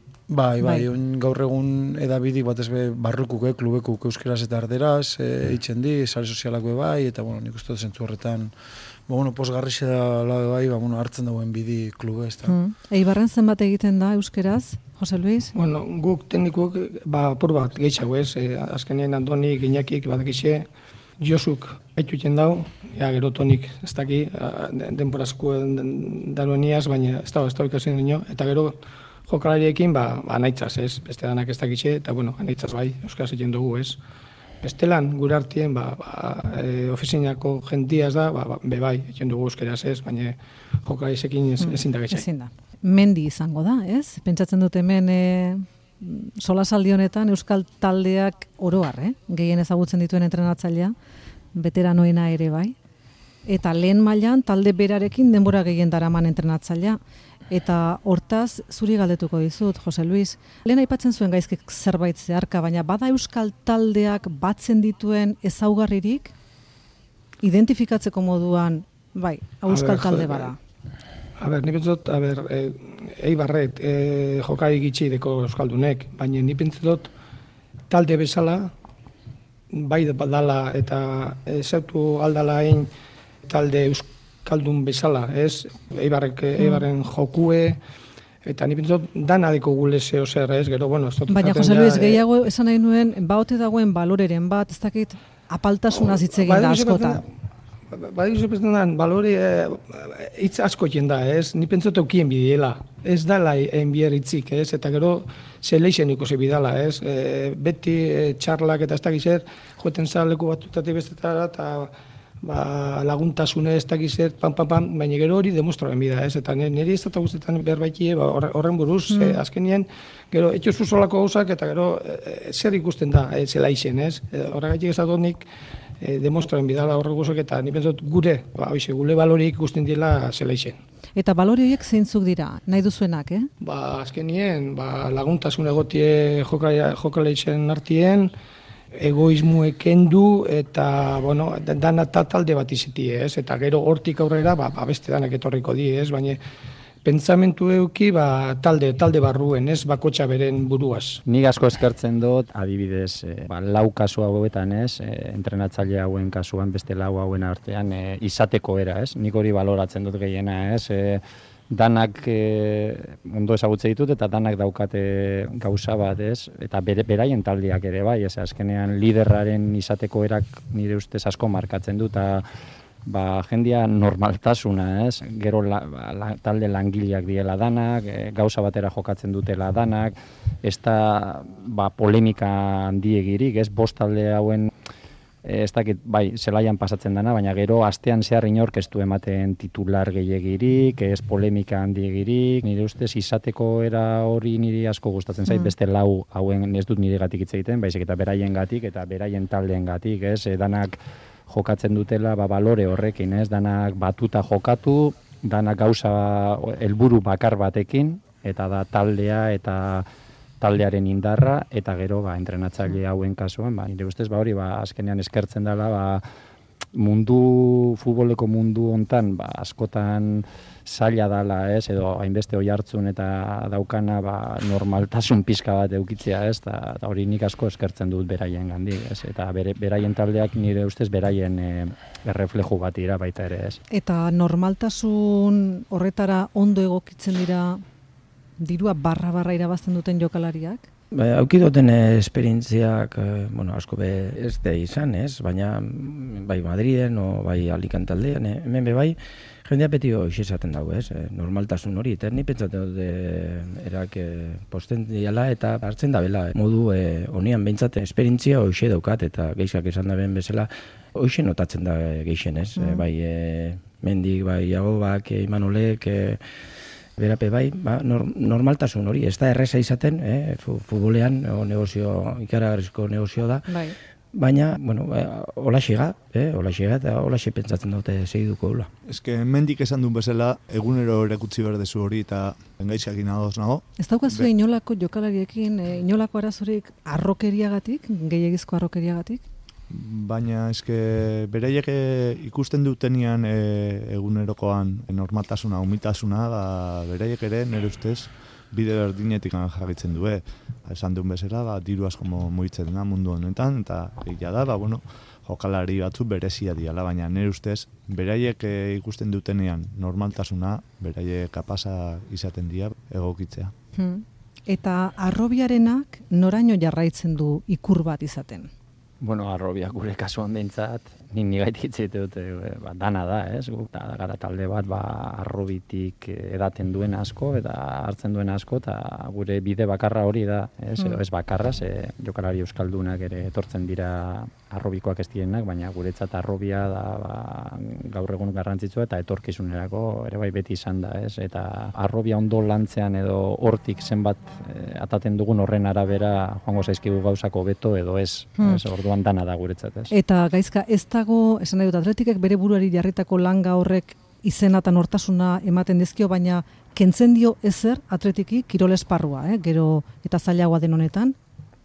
Bai, bai, Bai. oin gaur egun edabidik batez be barrukuk, eh, klubekuk euskeraz eta erderaz, e, itzen di, sare sozialak be bai, eta bueno, nik uste dut zentzu horretan, ba, bueno, posgarrixe da la be bai, ba, bueno, hartzen dagoen bidi klube, ez da. Hmm. Eibarren zenbat egiten da euskeraz, Jose Luis? Bueno, guk teknikuk, ba, apur bat gehiago ez, e, azkenean Andoni, Gineakik, badakixe, Josuk etxuten dau, ja, gero tonik, ez daki, a, de- denborazko danueniaz, baina ez da, ez da ikasen dino, eta gero jokalariekin, ba, ba naitzaz, ez, beste danak ez dakixe, eta bueno, naitzaz bai, euskaraz egiten dugu, ez. Bestelan, gure artien, ba, ba, e, ofizinako jentiaz da, ba, ba, be bai, egiten dugu euskeraz ez, baina jokalariekin ez, ezin da getxai. Ezin da. Mendi izango da, ez? Pentsatzen dut hemen e, solasaldi honetan euskal taldeak oroar, eh? Gehien ezagutzen dituen entrenatzailea, veteranoena ere bai. Eta lehen mailan talde berarekin denbora gehien daraman entrenatzailea. Eta hortaz, zuri galdetuko dizut, Jose Luis. Lehen aipatzen zuen gaizkik zerbait zeharka, baina bada euskal taldeak batzen dituen ezaugarririk, identifikatzeko moduan, bai, euskal talde bada. A ber, ni pentsot, a ber, e, eibarret, e, jokari gitxi deko euskaldunek, baina ni pentsot talde bezala, bai dala eta ezautu aldala hain talde euskaldun bezala, ez? Eibarrek, eibarren jokue, eta ni pentsot dana deko gule zeo zer, ez? Gero, bueno, ez Baina Jose Luis, gehiago esan nahi nuen, baote dagoen baloreren bat, ez dakit, apaltasunaz hitz egin da Badizu askota. Badizu pentsatan, balore eh, hitz asko da, ez? Ni pentsot eukien bidiela. Ez dala enbier hitzik, ez? Eta gero zeleixen ikusi bidala, ez? E, beti e, txarlak eta ez dakiz zer, joeten zara leku batutatik bestetara, eta ba, laguntasune ez dakiz zer, pam, pam, pam, baina gero hori demostraren bida, ez? Eta nire ez da guztetan berbaikie, ba, horre- horren buruz, Mm. e, azkenien, gero, etxo zuzolako gauzak, eta gero e, zer ikusten da, e, zelaixen, ez? E, horregatik ez dut nik, e, demostraren bidala horre guzok, eta ni pentsot gure, ba, hoxe, gure balorik ikusten dila zelaixen. Eta balori horiek zeintzuk dira, nahi duzuenak, eh? Ba, azkenien, ba, laguntasun egotie jokaleixen artien, egoismu ekendu eta, bueno, da- dana ta talde bat izitie, ez? Eta gero hortik aurrera, ba, ba beste danak etorriko di, ez? Baina pentsamentu euki, ba, talde, talde barruen, ez? Bakotxa beren buruaz. Nik asko eskertzen dut, adibidez, e, ba, lau kasu hauetan, ez, e, entrenatzaile hauen kasuan, beste lau hauen artean, e, izateko era, ez? Nik hori baloratzen dut gehiena, ez? E, danak e, ondo ezagutze ditut eta danak daukate gauza bat, ez? Eta bere, beraien taldeak ere bai, ez? Azkenean liderraren izateko erak nire ustez asko markatzen du eta ba, jendia normaltasuna, ez? Gero la, ba, la, talde langileak diela danak, e, gauza batera jokatzen dutela danak, ez da ba, polemika handiegirik, ez? Bost talde hauen e, ez dakit, bai, zelaian pasatzen dana, baina gero astean zehar inork ez du ematen titular gehiagirik, ez polemika handiegirik, nire ustez izateko era hori niri asko gustatzen zait, Mm. beste lau hauen ez dut nire gatik hitz egiten, baizik eta beraien gatik eta beraien taldeen gatik, ez, e, danak jokatzen dutela ba, balore horrekin, ez, danak batuta jokatu, danak gauza helburu bakar batekin, eta da taldea eta taldearen indarra eta gero ba entrenatzaile hauen kasuan ba nire ustez ba hori ba azkenean eskertzen dela ba mundu futboleko mundu hontan ba askotan zaila dala, ez, edo hainbeste oi hartzun eta daukana ba, normaltasun pizka bat eukitzea, ez, eta, hori nik asko eskertzen dut beraien gandik, ez, eta bere, beraien taldeak nire ustez beraien e, errefleju bat dira baita ere, ez. Eta normaltasun horretara ondo egokitzen dira dirua barra-barra irabazten duten jokalariak? Ba, aukidoten esperientziak, eh, bueno, asko be ez da izan, ez? Baina mm, bai Madriden o bai Alicantaldean, eh, hemen be bai, jendea beti hoxe esaten dago, ez? Eh, normaltasun hori, eta ni pentsatzen dut erak eh, posten diala eta hartzen da bela. Modu eh, onian behintzat esperientzia hoxe daukat eta geixak esan da ben bezala hoxe notatzen da geixen, ez? Eh, bai eh, mendik, bai jagobak, eh, imanolek, eh, berape bai, ba, nor, normaltasun hori, ez da erresa izaten, eh, fu- futbolean, o negozio, ikaragarrizko negozio da, Bai. baina, bueno, hola xiga, eh, hola xiga, eta hola pentsatzen dute segiduko hula. Eske mendik esan duen bezala, egunero erakutsi berdezu hori eta engaixiakin adoz nago. Ez daukazu Be- inolako jokalariekin, eh, inolako arazorik arrokeriagatik, gehiagizko arrokeriagatik? Baina eske beraiek eh, ikusten dutenian eh, egunerokoan normaltasuna, umitasuna, ba, beraiek ere nire ustez bide berdinetik jarritzen du, eh. esan duen bezala, ba, diru asko mugitzen da mundu honetan, eta egia da, ba, bueno, jokalari batzu berezia diala, baina nire ustez, beraiek eh, ikusten dutenean normaltasuna, beraiek kapasa izaten dira egokitzea. Hmm. Eta arrobiarenak noraino jarraitzen du ikur bat izaten? Bueno, arrobia gure kasuan behintzat, nik nigaitik hitz dute, e, ba, dana da, ez? Guk da, gara talde bat, ba, arrobitik edaten duen asko, eta hartzen duen asko, eta gure bide bakarra hori da, ez? Mm. Ez bakarra, ze jokalari euskaldunak ere etortzen dira arrobikoak ez direnak, baina guretzat arrobia da, ba, gaur egun garrantzitsua, eta etorkizunerako ere bai beti izan da, ez? Eta arrobia ondo lantzean edo hortik zenbat eh, ataten dugun horren arabera joango zaizkigu gauzako beto edo ez, Hmm. ez orduan dana da guretzat, ez? Eta gaizka, ez dago, esan nahi dut, atletikek bere buruari jarritako langa horrek izena eta nortasuna ematen dizkio, baina kentzen dio ezer atletiki kirol esparrua, eh? gero eta zailagoa den honetan.